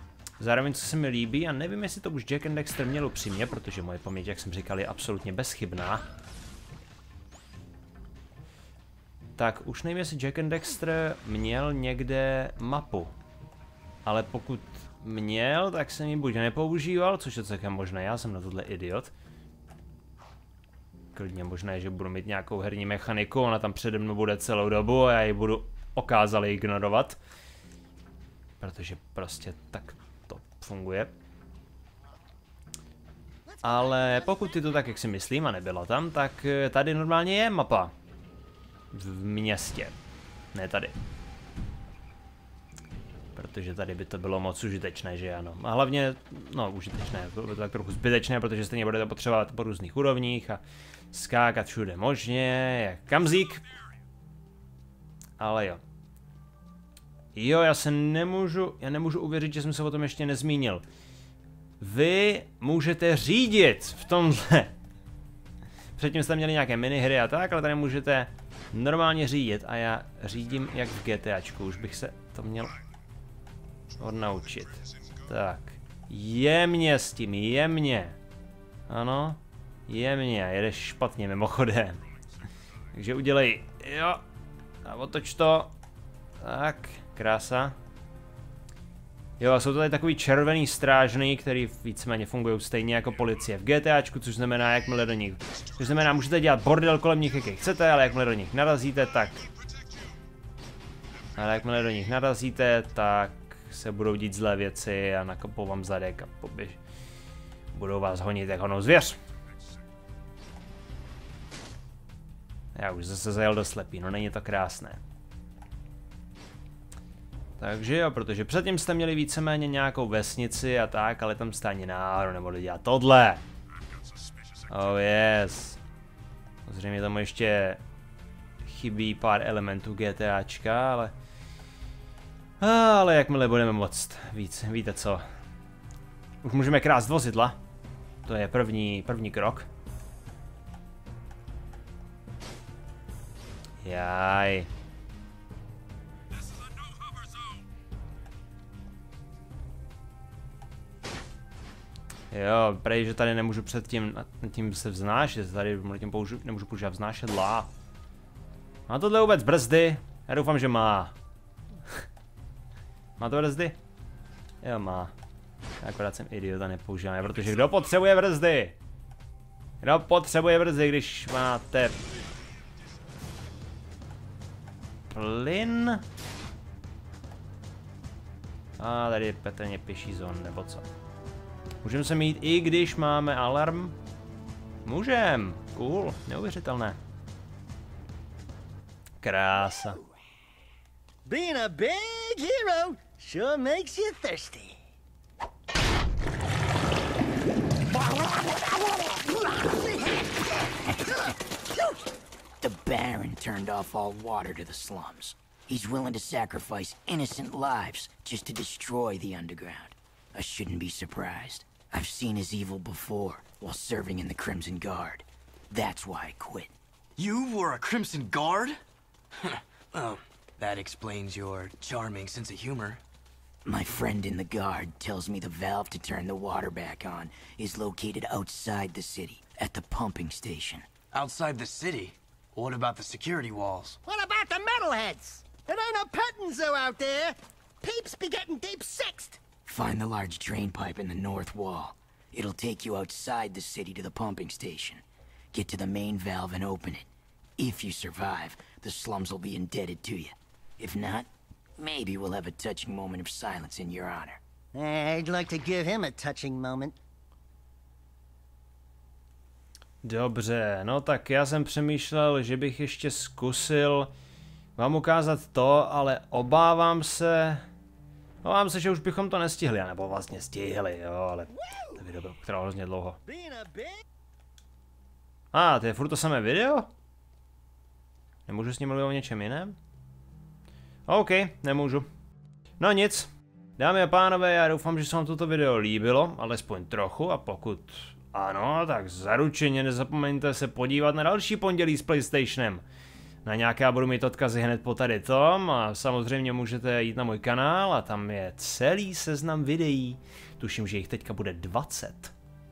Zároveň, co se mi líbí, a nevím, jestli to už Jack and Dexter měl upřímně, protože moje paměť, jak jsem říkal, je absolutně bezchybná. Tak už nevím, jestli Jack and Dexter měl někde mapu. Ale pokud měl, tak jsem ji buď nepoužíval, což je celkem možné, já jsem na tohle idiot. Klidně možné, že budu mít nějakou herní mechaniku, ona tam přede mnou bude celou dobu a já ji budu okázale ignorovat. Protože prostě tak funguje. Ale pokud je to tak, jak si myslím a nebyla tam, tak eh, tady normálně je mapa. V městě. Ne tady. Protože tady by to bylo moc užitečné, že ano. A hlavně, no užitečné, bylo by to tak trochu zbytečné, protože stejně budete potřebovat po různých úrovních a skákat všude možně, jak kamzík. Ale jo. Jo, já se nemůžu, já nemůžu uvěřit, že jsem se o tom ještě nezmínil. Vy můžete řídit v tomhle. Předtím jste měli nějaké minihry a tak, ale tady můžete normálně řídit a já řídím jak v GTAčku, už bych se to měl odnaučit. Tak, jemně s tím, jemně. Ano, jemně, jedeš špatně mimochodem. Takže udělej, jo, a otoč to, tak. Krása. Jo, a jsou to tady takový červený strážný, který víceméně fungují stejně jako policie v GTAčku, což znamená, jakmile do nich, což znamená, můžete dělat bordel kolem nich, jaký chcete, ale jakmile do nich narazíte, tak, ale jakmile do nich narazíte, tak se budou dít zlé věci a nakopou vám zadek a poběž. Budou vás honit jako honou zvěř. Já už zase zajel do slepý, no není to krásné. Takže jo, protože předtím jste měli víceméně nějakou vesnici a tak, ale tam ani náhodou nemohli dělat tohle. Oh yes. Zřejmě tomu ještě chybí pár elementů GTAčka, ale... Ale jakmile budeme moct víc, víte co. Už můžeme krást vozidla. To je první, první krok. Jaj. Jo, prej, že tady nemůžu před tím, tím se vznášet, tady tím použiju, nemůžu používat vznášedla. Má tohle vůbec brzdy? Já doufám, že má. má to brzdy? Jo, má. Akorát jsem idiot a nepoužívám, protože kdo potřebuje brzdy? Kdo potřebuje brzdy, když máte... Plyn? A tady je patrně pěší zón, nebo co? Můžeme se mít i když máme alarm? Můžem. Cool, neuvěřitelné. Krása. Being a big hero sure makes you thirsty. The Baron turned off all water to the slums. He's willing to sacrifice innocent lives just to destroy the underground. I shouldn't be surprised. I've seen his evil before, while serving in the Crimson Guard. That's why I quit. You were a Crimson Guard? oh, that explains your charming sense of humor. My friend in the Guard tells me the valve to turn the water back on is located outside the city, at the pumping station. Outside the city? What about the security walls? What about the metalheads? There ain't a petting zoo out there. Peeps be getting deep sixed. Find the large drain pipe in the north wall. It'll take you outside the city to the pumping station. Get to the main valve and open it. If you survive, the slums will be indebted to you. If not, maybe we'll have a touching moment of silence in your honor. I'd like to give him a touching moment. Dobře, no tak já jsem přemýšlel, že bych ještě zkusil vám ukázat to, ale obávám se... Obávám se, že už bychom to nestihli, nebo vlastně stihli, jo, ale to video bylo trvalo hrozně dlouho. A, ah, to je furt to samé video? Nemůžu s ním mluvit o něčem jiném? OK, nemůžu. No nic. Dámy a pánové, já doufám, že se vám toto video líbilo, alespoň trochu, a pokud ano, tak zaručeně nezapomeňte se podívat na další pondělí s PlayStationem. Na nějaké já budu mít odkazy hned po tady tom a samozřejmě můžete jít na můj kanál a tam je celý seznam videí. Tuším, že jich teďka bude 20.